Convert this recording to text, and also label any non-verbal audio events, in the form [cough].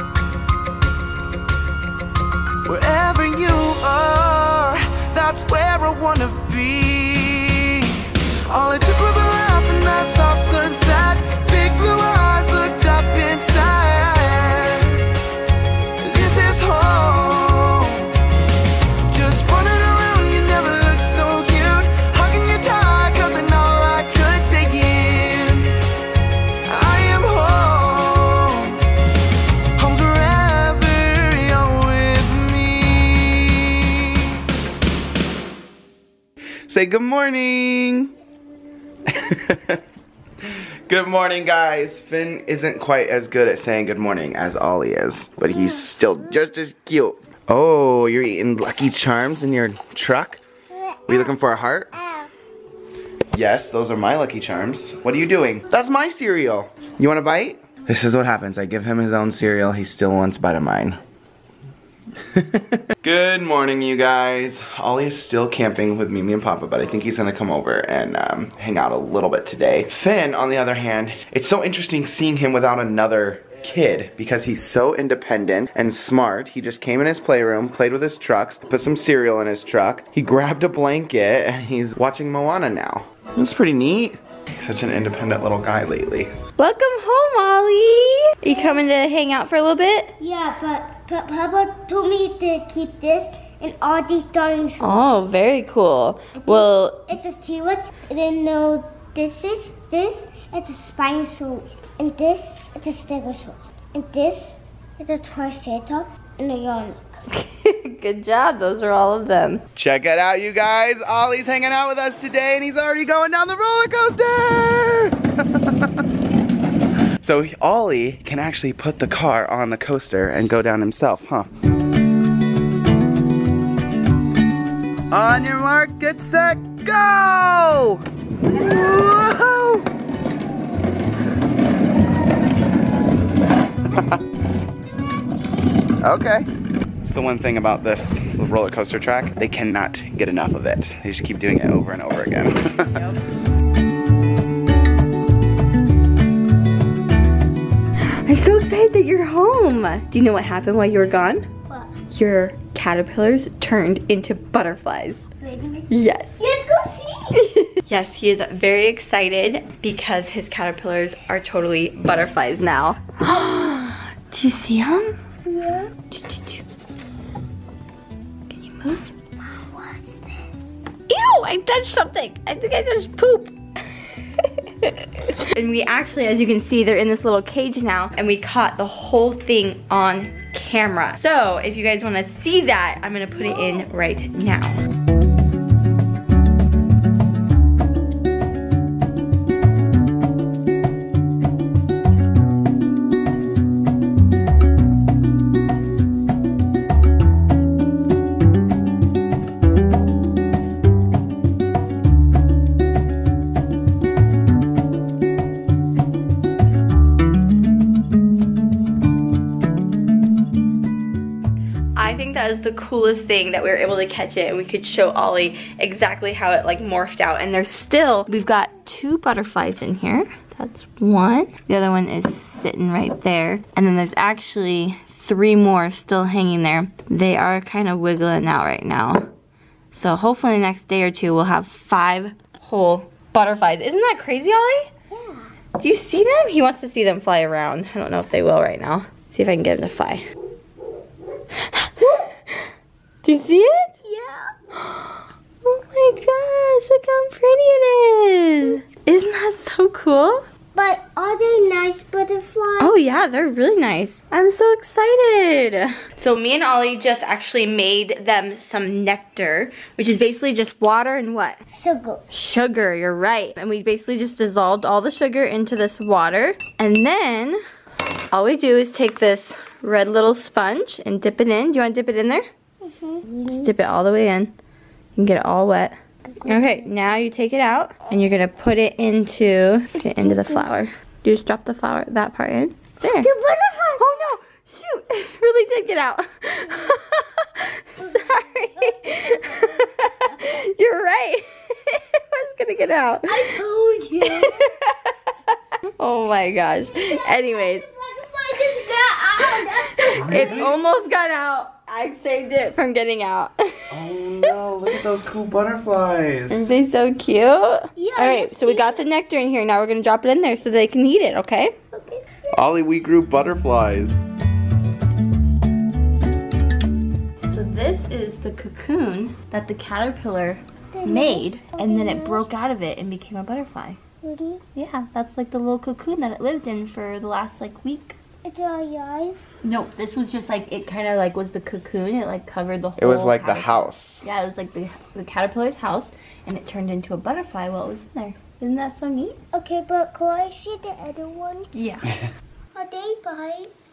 Wherever you are, that's where I wanna be. All it took was a laugh and that soft sunset. Big blue eyes looked up inside. This is home. Just running around, you never looked so cute. Hugging you tight, cuddling all I could take in. I am home. Home's wherever you're with me. Say good morning. [laughs] good morning, guys. Finn isn't quite as good at saying good morning as Ollie is, but he's still just as cute. Oh, you're eating Lucky Charms in your truck? Are you looking for a heart? Yes, those are my Lucky Charms. What are you doing? That's my cereal. You want a bite? This is what happens. I give him his own cereal. He still wants a bite of mine. [laughs] Good morning, you guys. Ollie is still camping with Mimi and Papa, but I think he's gonna come over and um, hang out a little bit today. Finn, on the other hand, it's so interesting seeing him without another kid because he's so independent and smart. He just came in his playroom, played with his trucks, put some cereal in his truck. He grabbed a blanket and he's watching Moana now. That's pretty neat. He's such an independent little guy lately. Welcome home, Ollie. Are you coming to hang out for a little bit? Yeah, but, but Papa told me to keep this and all these dinosaurs. Oh, very cool. Well, It's a T-Rex, and then no, this is, this, it's a Spinosaurus, and this, it's a Stegosaurus, and this, it's a Triceratops, and a Yarn. [laughs] good job. Those are all of them. Check it out, you guys. Ollie's hanging out with us today, and he's already going down the roller coaster. [laughs] so Ollie can actually put the car on the coaster and go down himself, huh? On your mark, get set, go! Whoa! [laughs] okay. It's the one thing about this roller coaster track, they cannot get enough of it. They just keep doing it over and over again. [laughs] I'm so excited that you're home. Do you know what happened while you were gone? What? Your caterpillars turned into butterflies. Ready? Yes. Let's go see! [laughs] yes, he is very excited because his caterpillars are totally butterflies now. [gasps] Do you see them? yeah. Can you I touched something. I think I touched poop. [laughs] and we actually, as you can see, they're in this little cage now and we caught the whole thing on camera. So if you guys wanna see that, I'm gonna put it in right now. Coolest thing that we were able to catch it and we could show Ollie exactly how it like morphed out. And there's still, we've got two butterflies in here. That's one. The other one is sitting right there. And then there's actually three more still hanging there. They are kind of wiggling out right now. So hopefully the next day or two we'll have five whole butterflies. Isn't that crazy, Ollie? Yeah. Do you see them? He wants to see them fly around. I don't know if they will right now. See if I can get him to fly. [gasps] Do you see it? Yeah. [gasps] Oh my gosh, look how pretty it is. Isn't that so cool? But are they nice butterflies? Oh yeah, they're really nice. I'm so excited. So me and Ollie just actually made them some nectar, which is basically just water and what? Sugar. Sugar, you're right. And we basically just dissolved all the sugar into this water. And then all we do is take this red little sponge and dip it in. Do you want to dip it in there? Mm-hmm. Just dip it all the way in. You can get it all wet. Okay, now you take it out and you're gonna put it into the end of the flower. You just drop the flower, that part in. There. The butterfly. Oh no! Shoot! [laughs] It really did get out. [laughs] Sorry. [laughs] You're right. it was gonna get out. I told you. oh my gosh. Anyways, Butterfly just got out. That's so it almost got out. I saved it from getting out. [laughs] Oh no, look at those cool butterflies. Aren't they so cute? Yeah. Alright, so we got the nectar in here. Now we're gonna drop it in there so they can eat it, okay? Okay. Ollie, we grew butterflies. So this is the cocoon that the caterpillar made, and then it broke out of it and became a butterfly. Really? Yeah, that's like the little cocoon that it lived in for the last like week. It's alive. No, this was just like it kind of like was the cocoon. It like covered the whole. It was like the house. Yeah, it was like the the caterpillar's house, and it turned into a butterfly while it was in there. Isn't that so neat? Okay, but can I see the other ones? Yeah. [laughs] Are they bite?